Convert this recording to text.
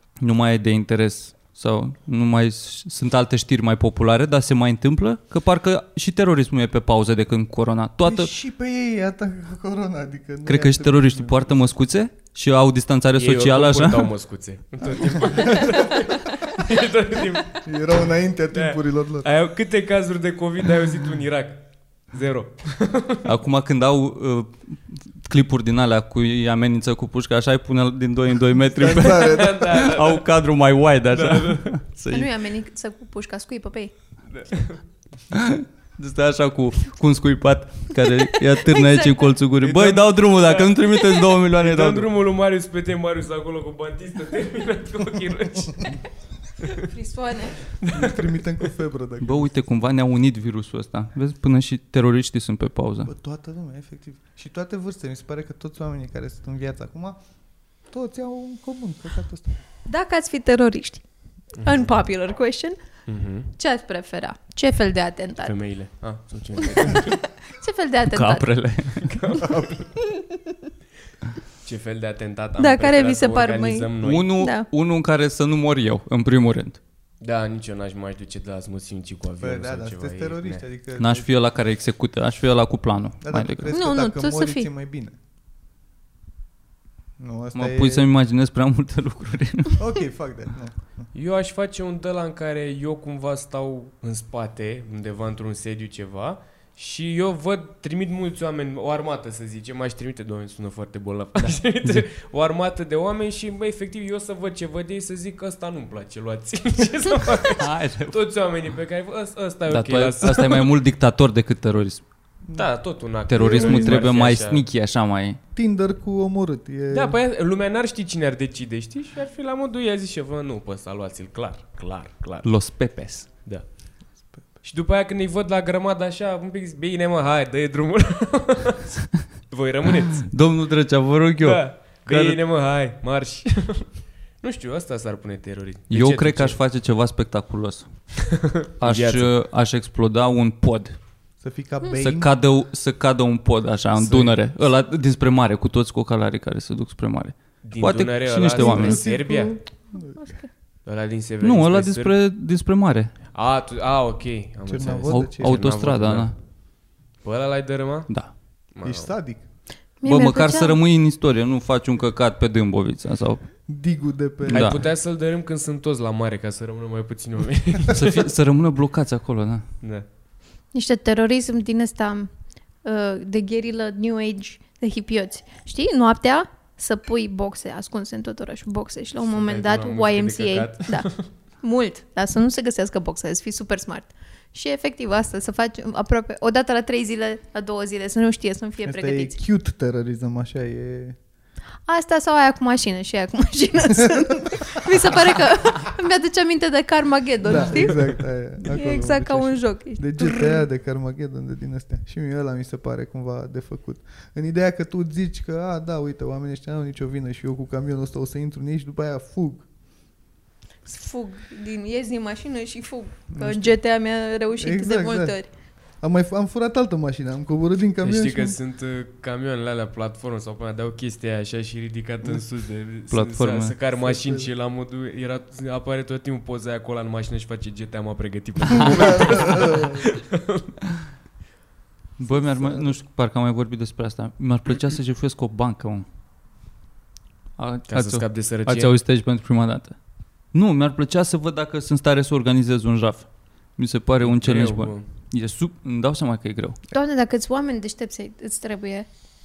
nu mai e de interes sau nu mai s- sunt alte știri mai populare, dar se mai întâmplă că parcă și terorismul e pe pauză de când corona. Toată, Păi și pe ei atacă corona, adică... nu cred e că și atât de teroriștii bine. poartă măscuțe și au distanțare Ei socială oricum așa. purtau măscuțe. În tot timpul. În tot timpul. Erau înaintea Da. timpurilor lor. Ai, câte cazuri de COVID ai auzit în Irak? Zero. Acum când au uh, clipuri din alea cu îi amenință cu pușca, așa îi pune din 2 în 2 metri pe, Tare, da. au cadru mai wide așa. Da, da. Că Să-i nu-i amenință cu pușca, scuipă pe ei. stai așa cu, cu un scuipat care ia târnă aici în colțul gurii. Îi Băi, dăm- dau drumul, dacă nu trimiteți 2 milioane, dau Dăm drumul. drumul lui Marius pe tine, Marius acolo cu bantistă, terminat cu ochii roșii. Frisoane. Îi trimitem cu febră dacă... Bă, uite, cumva ne-a unit virusul ăsta. Vezi, până și teroriștii sunt pe Bă, pauză. toată lumea, efectiv. Și toate vârstele. Mi se pare că toți oamenii care sunt în viață acum, toți au în comun păcatul ăsta. Dacă ați fi teroriști, unpopular question, Mhm. ce ați prefera? Ce fel de atentat? Femeile. Ah, sunt Ce fel de atentat? Caprele. Ce fel de atentat am Da, care preferat vi se să par mai- organizăm noi. Unul, Da. unul în care să nu mor eu, în primul rând. Da, nici eu n-aș mai duce de la Smusimci cu avionul Bă, da, sau da, ceva. sunteți e- teroriști, ne. adică... N-aș fi ăla care execută, aș fi ăla cu planul. mai Da, dar tu degrabă. crezi Nu, că nu, dacă tu să mori, fii. ți mai bine. Nu, asta Mă e... pui să-mi imaginez prea multe lucruri. Ok, fac de. Nu. Eu aș face un de la în care eu cumva stau în spate, undeva într-un sediu ceva, și eu văd, trimit mulți oameni, o armată să zicem, aș trimite, doamne, sună foarte bolnav, Da. aș trimite o armată de oameni și, bă, efectiv, eu să văd ce văd ei, să zic că ăsta nu-mi place, luați ce să fac? Hai, rău. Toți oamenii pe care, "Ăs- ăsta e Dar ok, Da, tu ai- lasă. asta e mai mult dictator decât terorism. Da, tot un act. de Terorismul terorism ar trebuie fi mai așa. sneaky, așa mai... Tinder cu omorât. E... Da, păi lumea n-ar ști cine ar decide, știi? Și ar fi la modul ei, a zis ceva, nu, pe ăsta luați-l, clar, clar, clar. Los Pepes. Da. Și după aia când îi văd la grămadă așa, un pic zic, bine mă, hai, dă drumul. Voi rămâneți. Domnul Drăcea, vă rog eu. Da. Care- Bine mă, hai, marș. nu știu, asta s-ar pune terorism. De Eu ce, cred de că aș ce? face ceva spectaculos. Aș, Viață. uh, aș exploda un pod. Să fii Mm. ca Să Bane. cadă, să cadă un pod așa, în Să- Dunăre. Ăla dinspre mare, cu toți cocalarii care se duc spre mare. Din Poate Dunăre, și ăla niște din oameni. Serbia? Asta. Ăla din Serbia? Nu, ăla Sârb? dinspre, dinspre mare. A, tu, a, ok, am înțeles. Cernavodă. Au, ce e? autostrada, Cernavodă, da. Pe ăla l-ai dărâma? da. Mamă. Ești Mie sadic. Bă, mi-ar măcar plăcea. să rămâi în istorie, nu faci un căcat pe Dâmbovița sau Digul de pe... Păi, Ai Da. putea să-l dărâm când sunt toți la mare, ca să rămână mai puțini oameni. să, fi, să rămână blocați acolo, da. da. Niște terorism din ăsta uh, de gherilă, new age, de hipioți. Știi, noaptea să pui boxe ascunse în tot orașul, boxe și la un Să moment dai dat drumul la muzică de YMCA. Da. Mult, dar să nu se găsească boxe, să fii super smart. Și efectiv asta, să faci aproape, o dată la trei zile, la două zile, să nu știe, să nu fie Asta e pregătiți. cute terorism, așa e... Asta sau aia cu mașină și aia cu mașină. sunt. Mi se pare că îmi aduce aminte de Carmageddon, da, știi? exact. Aia, acolo e exact ca duce un așa. joc. De GTA, de Carmageddon, de din astea. Și mie ăla mi se pare cumva de făcut. În ideea că tu zici că, a, da, uite, oamenii ăștia n-au nicio vină și eu cu camionul ăsta o să intru în ei și după aia fug. Fug, din, ies din mașină și fug. Că GTA mi-a reușit exact, de Exact, multe da. ori. Am, mai, am furat altă mașină, am coborât din camion Știi și că am- sunt uh, camioanele alea, platforme sau până dau chestia aia așa și ridicat în sus de Platforme. Să, să car mașini și la modul era, apare tot timpul poza aia acolo în mașină și face GTA m-a pregătit Ah. pentru Bă, mi-ar mai, nu știu, parcă am mai vorbit despre asta. Mi-ar plăcea să jefuiesc o bancă, mă. A, ca să ați, scap de ați sărăcie. auzit aici pentru prima dată. Nu, mi-ar plăcea să văd dacă sunt stare să organizez un jaf. Mi se pare un challenge Greu, bun. bă. E sub, îmi dau seama că e greu. Doamne, dacă îți oameni deștepți ai- îți trebuie